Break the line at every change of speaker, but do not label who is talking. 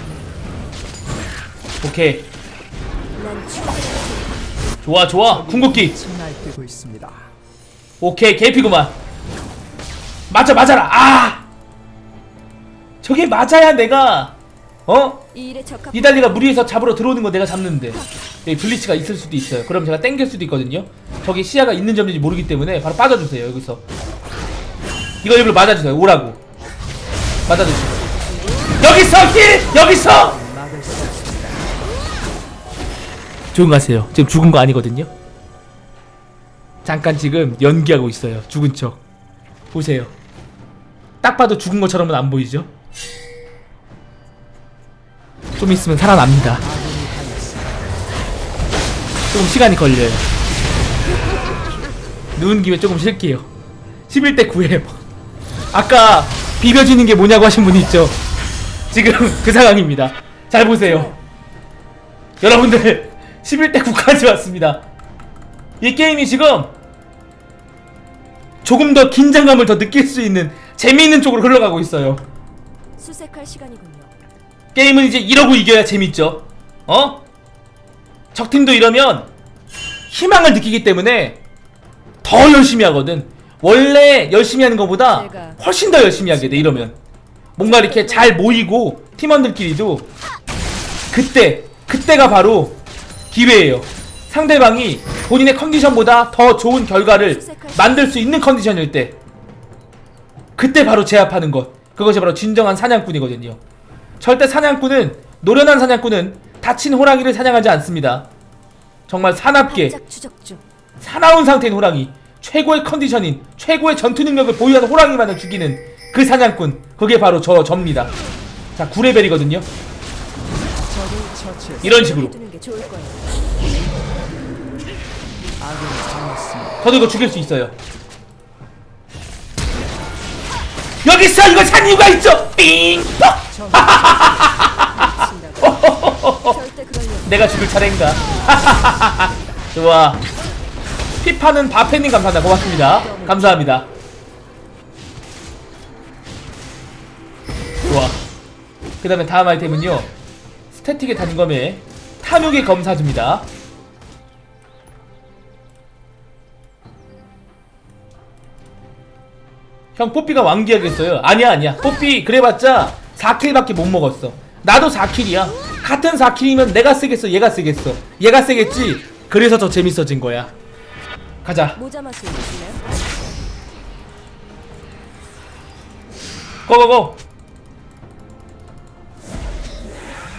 오케이. 좋아 좋아. 궁극기.
지금 날뛰고 있습니다.
오케이 개피구만. 맞아 맞아라. 아! 저게 맞아야 내가 어 니달리가 무리해서 잡으러 들어오는 거 내가 잡는데. 여기 블리치가 있을 수도 있어요. 그럼 제가 땡길 수도 있거든요. 저기 시야가 있는지 없는지 모르기 때문에 바로 빠져주세요 여기서. 이거 일부러 맞아주세요. 오라고. 맞아주세요 여기서 힐! 여기서! 조용하세요. 지금 죽은 거 아니거든요. 잠깐 지금 연기하고 있어요. 죽은 척. 보세요. 딱 봐도 죽은 것처럼은 안 보이죠? 좀 있으면 살아납니다. 조금 시간이 걸려요. 누운 김에 조금 쉴게요. 11대 9에요. 아까 비벼지는 게 뭐냐고 하신 분이 있죠. 지금 그 상황입니다. 잘 보세요. 여러분들 11대 9까지 왔습니다. 이 게임이 지금 조금 더 긴장감을 더 느낄 수 있는 재미있는 쪽으로 흘러가고 있어요.
수색할 시간이군요.
게임은 이제 이러고 이겨야 재밌죠. 어? 적팀도 이러면 희망을 느끼기 때문에 더 열심히 하거든. 원래 열심히 하는 것보다 훨씬 더 열심히 하게 돼 이러면. 뭔가 이렇게 잘 모이고 팀원들끼리도 그때 그때가 바로 기회예요. 상대방이 본인의 컨디션보다 더 좋은 결과를 만들 수 있는 컨디션일 때 그때 바로 제압하는 것 그것이 바로 진정한 사냥꾼이거든요. 절대 사냥꾼은 노련한 사냥꾼은 다친 호랑이를 사냥하지 않습니다. 정말 사납게. 사나운 상태인 호랑이 최고의 컨디션인 최고의 전투 능력을 보유한 호랑이만을 죽이는 그 사냥꾼 그게 바로 저 접니다. 자 9레벨이거든요.
적을 처치했습니다.
이런 식으로. 저도 이거 죽일 수 있어요. 여기서 이거 산 이유가 있죠. 삥. 내가 죽을 차례인가? 좋아. 피파는 바페님 감사합니다. 고맙습니다. 감사합니다. 좋아. 그 다음에 다음 아이템은요. 스태틱의 단검에 탐욕의 검사줍니다. 형 뽀삐가 왕기하겠어요. 아니야 아니야. 뽀삐 그래봤자 4킬밖에 못 먹었어. 나도 4킬이야. 같은 4킬이면 내가 쓰겠어. 얘가 쓰겠어. 얘가 쓰겠지. 그래서 더 재밌어진 거야. 가자.
모자?
고고고.